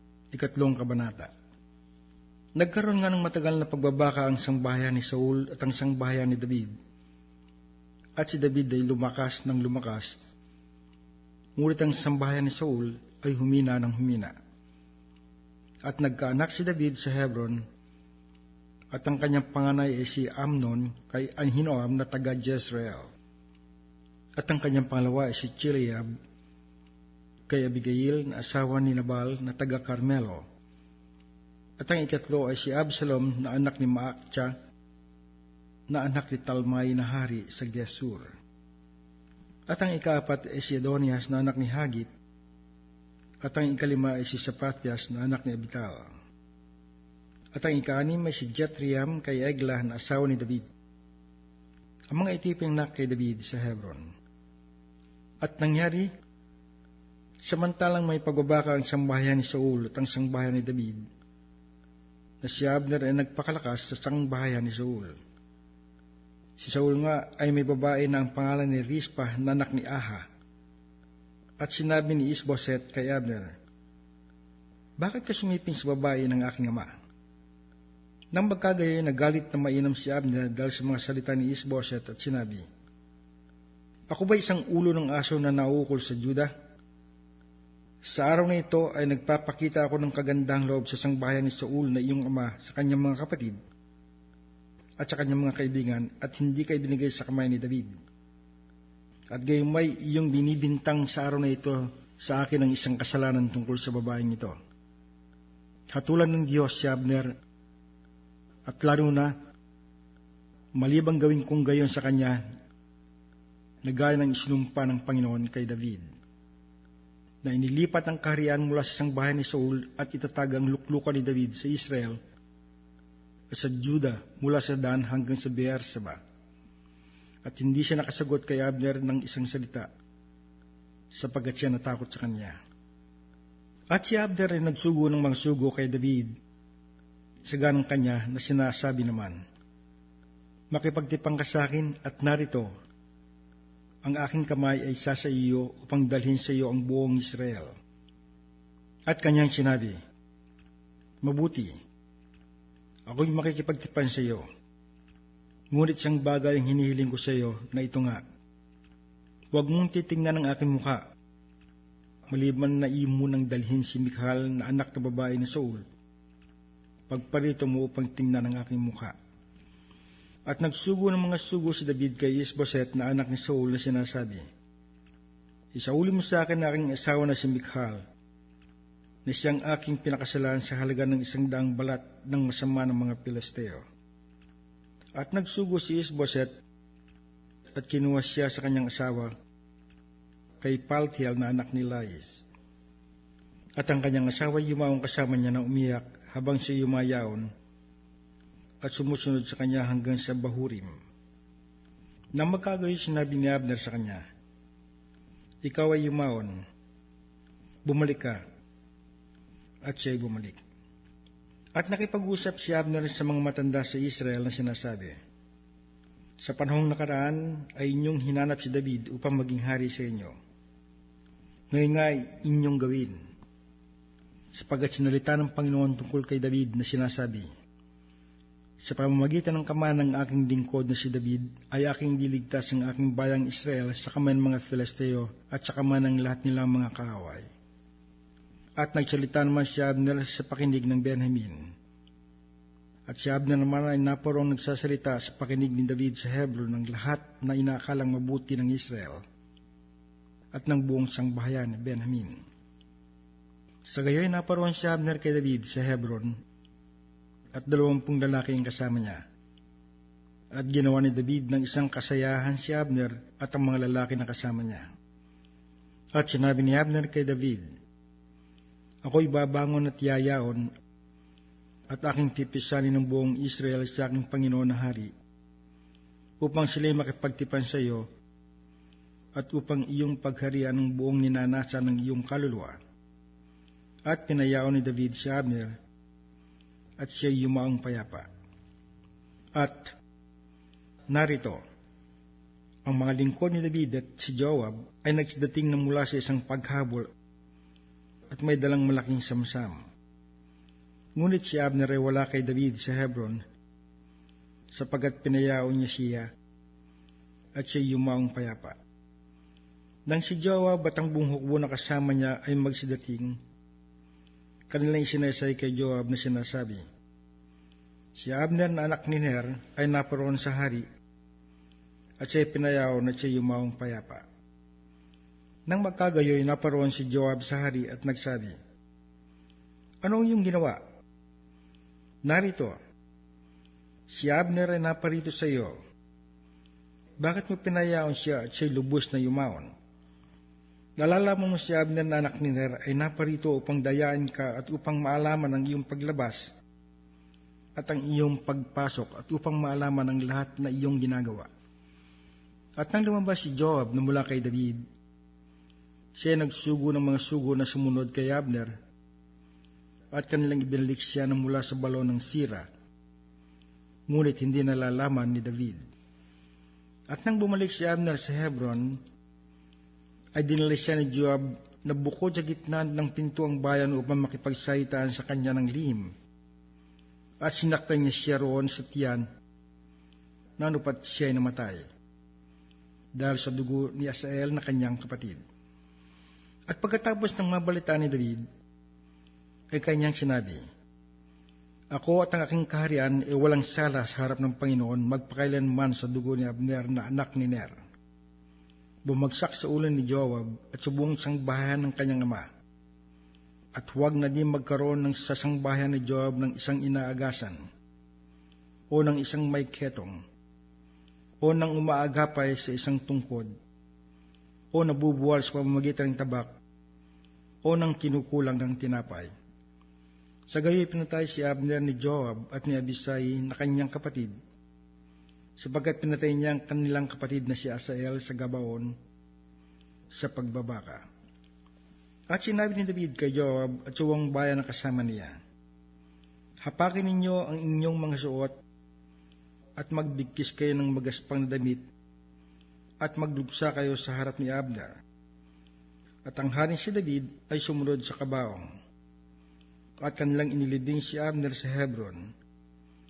ikatlong kabanata. Nagkaroon nga ng matagal na pagbabaka ang sangbahayan ni Saul at ang sangbahayan ni David. At si David ay lumakas ng lumakas, ngunit ang sambahayan ni Saul ay humina ng humina. At nagkaanak si David sa Hebron, at ang kanyang panganay ay si Amnon kay Anhinoam na taga Jezreel. At ang kanyang pangalawa ay si Chileab kay Abigail na asawa ni Nabal na taga Carmelo. At ang ikatlo ay si Absalom na anak ni Maakcha na anak ni Talmay na hari sa Gesur. At ang ikaapat ay si Adonias na anak ni Hagit at ang ikalima ay si Sapatias na anak ni Abital. At ang ikaanim ay si Jetriam kay Eglah na asawa ni David. Ang mga itiping anak kay David sa Hebron. At nangyari, samantalang may pagbabaka ang sambahayan ni Saul at ang sangbahayan ni David, na si Abner ay nagpakalakas sa sangbahayan ni Saul. Si Saul nga ay may babae na ang pangalan ni Rispa na anak ni Aha. At sinabi ni Isboset kay Abner, Bakit ka sumiping sa babae ng aking ama? Nang magkagayo, nagalit na mainam si Abner dahil sa mga salita ni Isboset at sinabi, Ako ba isang ulo ng aso na naukol sa Juda? Sa araw na ito ay nagpapakita ako ng kagandang loob sa sangbahayan ni Saul na iyong ama sa kanyang mga kapatid at sa kanyang mga kaibigan at hindi kay binigay sa kamay ni David. At gayon may iyong binibintang sa araw na ito sa akin ang isang kasalanan tungkol sa babaeng ito. Hatulan ng Diyos si Abner at lalo na malibang gawin kong gayon sa kanya na gaya ng isinumpa ng Panginoon kay David na inilipat ang kaharian mula sa sangbahan ni Saul at itatag ang luklukan ni David sa Israel at sa Juda mula sa Dan hanggang sa Beerseba. At hindi siya nakasagot kay Abner ng isang salita sapagat siya natakot sa kanya. At si Abner ay nagsugo ng mga sugo kay David sa ganang kanya na sinasabi naman, Makipagtipang ka sa akin at narito, ang aking kamay ay sa iyo upang dalhin sa iyo ang buong Israel. At kanyang sinabi, Mabuti, ako'y makikipagtipan sa iyo. Ngunit siyang bagay ang hinihiling ko sa iyo na ito nga. Huwag mong titingnan ang aking mukha, maliban na imo nang dalhin si Mikhal na anak na babae ni Saul. Pagparito mo upang tingnan ang aking mukha. At nagsugo ng mga sugo si David kay Isboset na anak ni Saul na sinasabi, Isauli mo sa akin na aking asawa na si Mikhal, na siyang aking pinakasalan sa halaga ng isang daang balat ng masama ng mga Pilisteo. At nagsugo si Isboset at kinuha siya sa kanyang asawa kay Paltiel na anak ni Lais. At ang kanyang asawa yumawang kasama niya na umiyak habang siya yumayaon at sumusunod sa kanya hanggang sa Bahurim. Nang magkagayon sinabi ni Abner sa kanya, Ikaw ay yumaon, bumalik ka, at siya'y bumalik. At nakipag-usap si Abner sa mga matanda sa Israel na sinasabi, Sa panahong nakaraan ay inyong hinanap si David upang maging hari sa inyo. Ngayon nga ay inyong gawin, sapagat sinalita ng Panginoon tungkol kay David na sinasabi, sa pamamagitan ng kamay ng aking lingkod na si David, ay aking diligtas ang aking bayang Israel sa kamay ng mga Filisteo at sa kamay ng lahat nilang mga kaaway. At nagsalita naman si Abner sa pakinig ng Benjamin. At si Abner naman ay naporong nagsasalita sa pakinig ni David sa Hebron ng lahat na inakalang mabuti ng Israel at ng buong sangbahayan ni Benjamin. Sa gayoy naparoon si Abner kay David sa Hebron at dalawampung lalaki ang kasama niya. At ginawa ni David ng isang kasayahan si Abner at ang mga lalaki na kasama niya. At sinabi ni Abner kay David, Ako'y babangon at yayaon at aking pipisanin ng buong Israel sa aking Panginoon na hari upang sila'y makipagtipan sa iyo at upang iyong pagharian ng buong ninanasa ng iyong kaluluwa. At pinayaon ni David si Abner at siya yumaong payapa. At narito, ang mga lingkod ni David at si Joab ay nagsidating na mula sa isang paghabol at may dalang malaking samsam. Ngunit si Abner ay wala kay David sa Hebron sapagkat pinayaon niya siya at siya yumaong payapa. Nang si Joab at ang buong hukbo na kasama niya ay magsidating, kanilang isinasay kay Joab na sinasabi, Si Abner na anak ni Ner ay naparoon sa hari at siya pinayaw na siya yumaong payapa. Nang magkagayoy, naparoon si Joab sa hari at nagsabi, Ano iyong ginawa? Narito, si Abner ay naparito sa iyo. Bakit mo pinayaon siya at siya'y lubos na yumaon? Nalalaman mo si Abner na anak ni Ner ay naparito upang dayaan ka at upang maalaman ang iyong paglabas at ang iyong pagpasok at upang maalaman ang lahat na iyong ginagawa. At nang lumabas si Joab na mula kay David, siya nagsugo ng mga sugo na sumunod kay Abner at kanilang ibinalik siya na mula sa balon ng sira, ngunit hindi nalalaman ni David. At nang bumalik si Abner sa Hebron, ay dinala siya ni Joab na bukod sa gitna ng pinto ang bayan upang makipagsaitaan sa kanya ng lihim. At sinaktan niya siya roon sa tiyan na anupat siya ay namatay dahil sa dugo ni Asael na kanyang kapatid. At pagkatapos ng mabalita ni David, ay kanyang sinabi, Ako at ang aking kaharian ay walang sala sa harap ng Panginoon magpakailanman sa dugo ni Abner na anak ni Ner bumagsak sa ulo ni Joab at subong sangbahayan ng kanyang ama. At huwag na din magkaroon ng sasangbahayan ni Joab ng isang inaagasan, o ng isang may ketong, o ng umaagapay sa isang tungkod, o nabubuwal sa pamamagitan ng tabak, o ng kinukulang ng tinapay. Sa gayoy pinatay si Abner ni Joab at ni Abisai na kanyang kapatid, sapagkat pinatay niya ang kanilang kapatid na si Asael sa Gabaon sa pagbabaka. At sinabi ni David kay Joab at suwang bayan na kasama niya, Hapakin ninyo ang inyong mga suot at magbigkis kayo ng magaspang na damit at maglugsa kayo sa harap ni Abner. At ang haring si David ay sumunod sa kabaong. At kanilang inilibing si Abner sa Hebron